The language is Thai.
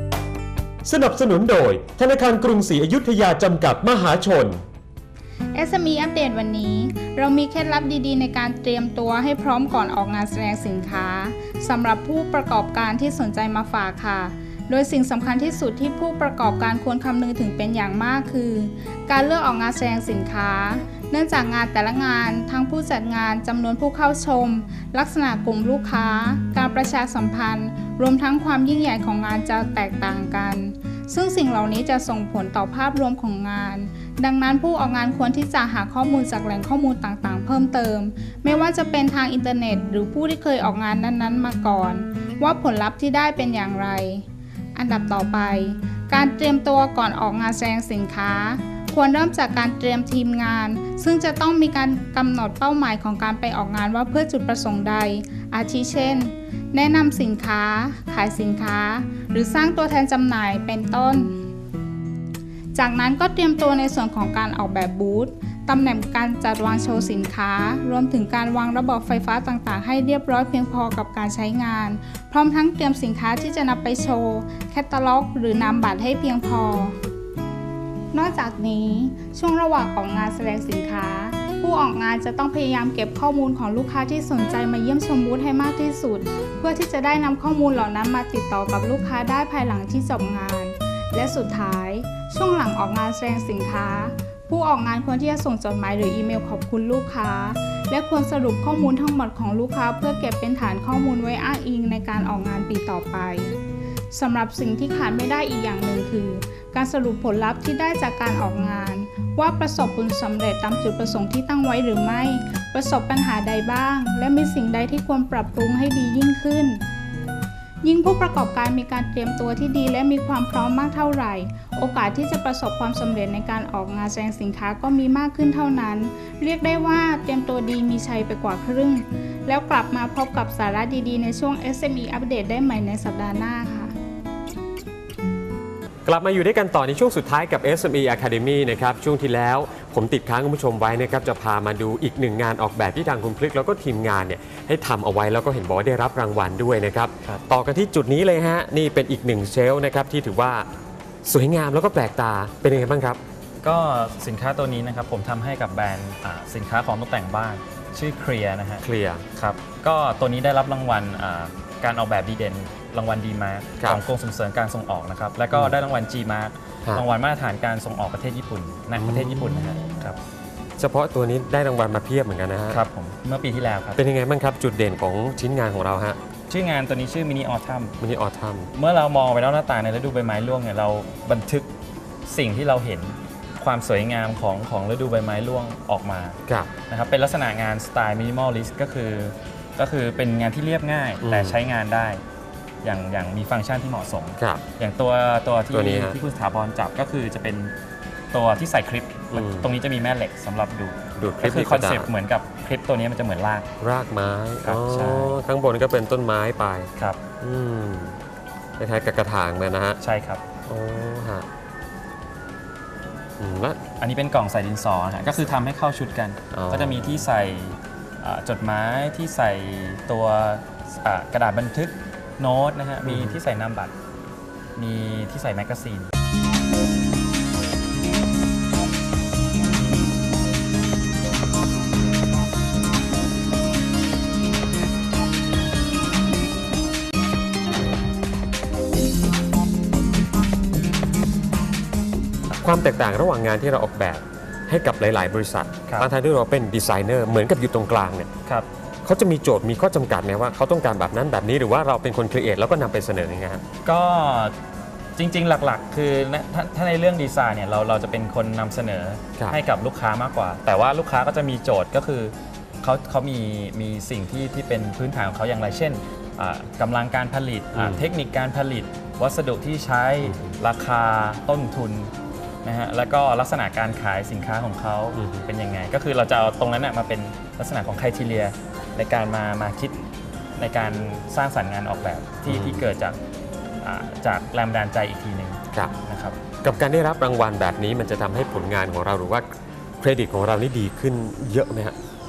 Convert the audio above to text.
สนับสนุนโดย ธนาคารกรุงศรีอยุธยาจำกัดมหาชน SME อัปเดตวันนี้ เรามีเคล็ดลับดีๆ ในการเตรียมตัวให้พร้อมก่อนออกงานแสดงสินค้าสำหรับผู้ประกอบการที่สนใจมาฝากค่ะ โดยสิ่งสำคัญที่สุดที่ผู้ประกอบการควรคำนึงถึงเป็นอย่างมากคือ การเลือกออกงานแสดงสินค้า เนื่องจากงานแต่ละงาน ทั้งผู้จัดงานจำนวนผู้เข้าชม ลักษณะกลุ่มลูกค้า การประชาสัมพันธ์ รวมทั้งความยิ่งใหญ่ของงานจะแตกต่างกัน ซึ่งสิ่งเหล่านี้จะส่งผลต่อภาพรวมของงาน ดังนั้นผู้ออกงานควรที่จะหาข้อมูลจากแหล่งข้อมูลต่างๆ เพิ่มเติม ไม่ว่าจะเป็นทางอินเทอร์เน็ต หรือผู้ที่เคยออกงานนั้นๆ มาก่อน ว่าผลลัพธ์ที่ได้เป็นอย่างไร อันดับต่อไป การเตรียมตัวก่อนออกงานแสดงสินค้า ควรเริ่มจากการเตรียมทีมงาน ซึ่งจะต้องมีการกำหนดเป้าหมายของการไปออกงานว่าเพื่อจุดประสงค์ใด อาทิเช่น แนะนำสินค้า ขายสินค้า หรือสร้างตัวแทนจำหน่ายเป็นต้น จากนั้นก็เตรียมตัวในส่วนของการออกแบบบูธ ตำแหน่งการจัดวางโชว์สินค้า รวมถึงการวางระบบไฟฟ้าต่างๆ ให้เรียบร้อยเพียงพอกับการใช้งาน พร้อมทั้งเตรียมสินค้าที่จะนำไปโชว์ แคตตาล็อก หรือนามบัตรให้เพียงพอ นอกจากนี้ช่วงระหว่างออกงานแสดงสินค้า ผู้ออกงานจะต้องพยายามเก็บข้อมูลของลูกค้าที่สนใจมาเยี่ยมชมบูธให้มากที่สุด เพื่อที่จะได้นำข้อมูลเหล่านั้นมาติดต่อกับลูกค้าได้ภายหลังที่จบงาน และสุดท้าย ช่วงหลังออกงานแสดงสินค้า ผู้ออกงานควรที่จะส่งจดหมายหรืออีเมลขอบคุณลูกค้า และควรสรุปข้อมูลทั้งหมดของลูกค้า เพื่อเก็บเป็นฐานข้อมูลไว้อ้างอิงในการออกงานปีต่อไปสำหรับสิ่งที่ขาดไม่ได้อีกอย่างหนึ่งคือ การสรุปผลลัพธ์ที่ได้จากการออกงาน ว่าประสบผลสำเร็จตามจุดประสงค์ที่ตั้งไว้หรือไม่ ประสบปัญหาใดบ้าง และมีสิ่งใดที่ควรปรับปรุงให้ดียิ่งขึ้น ยิ่งผู้ประกอบการมีการเตรียมตัวที่ดีและมีความพร้อมมากเท่าไหร่ โอกาสที่จะประสบความสำเร็จในการออกงานแสดงสินค้าก็มีมากขึ้นเท่านั้น เรียกได้ว่าเตรียมตัวดีมีชัยไปกว่าครึ่ง แล้วกลับมาพบกับสาระดีๆ ในช่วง SME อัปเดตได้ใหม่ในสัปดาห์หน้าค่ะ กลับมาอยู่ด้วยกันต่อในช่วงสุดท้ายกับ SME Academy นะครับ ช่วงที่แล้วผมติดค้างคุณผู้ชมไว้นะครับจะพามาดูอีกหนึ่งงานออกแบบที่ทางคุณพลึกแล้วก็ทีมงานเนี่ยให้ทำเอาไว้แล้วก็เห็นบอกว่าได้รับรางวัลด้วยนะครับ ครับ ต่อกันที่จุดนี้เลยฮะนี่เป็นอีกหนึ่งเชลฟ์นะครับที่ถือว่า สวยงามแล้วก็แปลกตาเป็นยังไงบ้างครับ ก็สินค้าตัวนี้นะครับผมทำให้กับแบรนด์อ่าสินค้าของตกแต่งบ้านชื่อเคลียนะฮะ เคลียร์ ครับ ก็ตัวนี้ได้รับรางวัลอ่าการออกแบบดีเด่น รางวัลดีมาร์ครับของกรมส่งเสริมการส่งออกนะครับ แล้วก็อืมได้รางวัล G Mark ฮะรางวัลมาตรฐานการส่งออกประเทศญี่ปุ่นในอืม ประเทศญี่ปุ่นนะฮะครับ เฉพาะตัวนี้ได้รางวัลมาเพียบเหมือนกันนะฮะครับผม เมื่อปีที่แล้วครับ เป็นยังไงบ้างครับจุดเด่นของชิ้นงานของเราฮะ ชื่องานตัวนี้ชื่อมินิออทัมมินิออทัมเมื่อเรามองไปนอกหน้าต่างในฤดูใบไม้ร่วงเนี่ยเราบันทึกสิ่งที่เราเห็นความสวยงามของของฤดูใบไม้ร่วงออกมากับนะครับเป็นลักษณะงานสไตล์มินิมอลลิสต์ก็คือ ก็คือเป็นงานที่เรียบง่ายแต่ใช้งานได้อย่างอย่างมีฟังก์ชันที่เหมาะสมกับอย่างตัวตัวที่ตัวนี้ฮะที่คุณสถาพรจับก็คือจะเป็นตัวที่ใส่คลิป อืมตรงนี้จะมีแม่เหล็กสำหรับดูดดูดคลิก็ปคือที่คอนกระดาษเซปต์เหมือนกับคลิปตัวนี้มันจะเหมือนลาก รากไม้ครับอ๋อใช่ ข้างบนก็เป็นต้นไม้ไป ครับ อืมคล้ายๆกับกระถางเลยนะฮะใช่ครับ โอ้ฮะอืมแล้วอันนี้เป็นกล่องใส่ดินสอฮะก็คือทำให้เข้าชุดกัน อ๋อ ก็จะมีที่ใส่อ่าจดหมายที่ใส่ตัวอ่ากระดาษบันทึกโน้ตนะฮะมีที่ใส่นามบัตร มีที่ใส่แมกกาซีน ความแตกต่างระหว่างงานที่เราออกแบบให้กับหลาย ๆ บริษัทครับ บางทางที่เราเป็นดีไซเนอร์เหมือนกับอยู่ตรงกลางเนี่ยครับ เขาจะมีโจทย์มีข้อจำกัดไหมว่าเขาต้องการแบบนั้นแบบนี้หรือว่าเราเป็นคนครีเอทแล้วก็นำไปเสนอยังไงครับก็จริง ๆ หลักๆ คือนะถ้าถ้าในเรื่องดีไซน์เนี่ยเราเราจะเป็นคนนำเสนอครับ ให้กับลูกค้ามากกว่า แต่ว่าลูกค้าก็จะมีโจทย์ก็คือเขาเขามีมีสิ่งที่ที่เป็นพื้นฐานของเขาอย่างไร เช่นอ่ากำลังการผลิตอ่าอืมเทคนิคการผลิต วัสดุที่ใช้อืมราคาต้นทุน นะฮะแล้วก็ลักษณะการขายสินค้าของเขาอืมเป็นยังไง ก็คือเราจะเอาตรงนั้นนะมาเป็นลักษณะของ c r i t e r i a ในการมามาคิดในการสร้างสรรค์งานออกแบบที่ที่เกิดจากอ่าจากแรงบันดาลใจอีกทีหนึ่งครับนะครับกับการได้รับรางวัลแบบนี้มันจะทำให้ผลงานของเราหรือว่าเครดิตของเรานี่ดีขึ้นเยอะไหมฮะ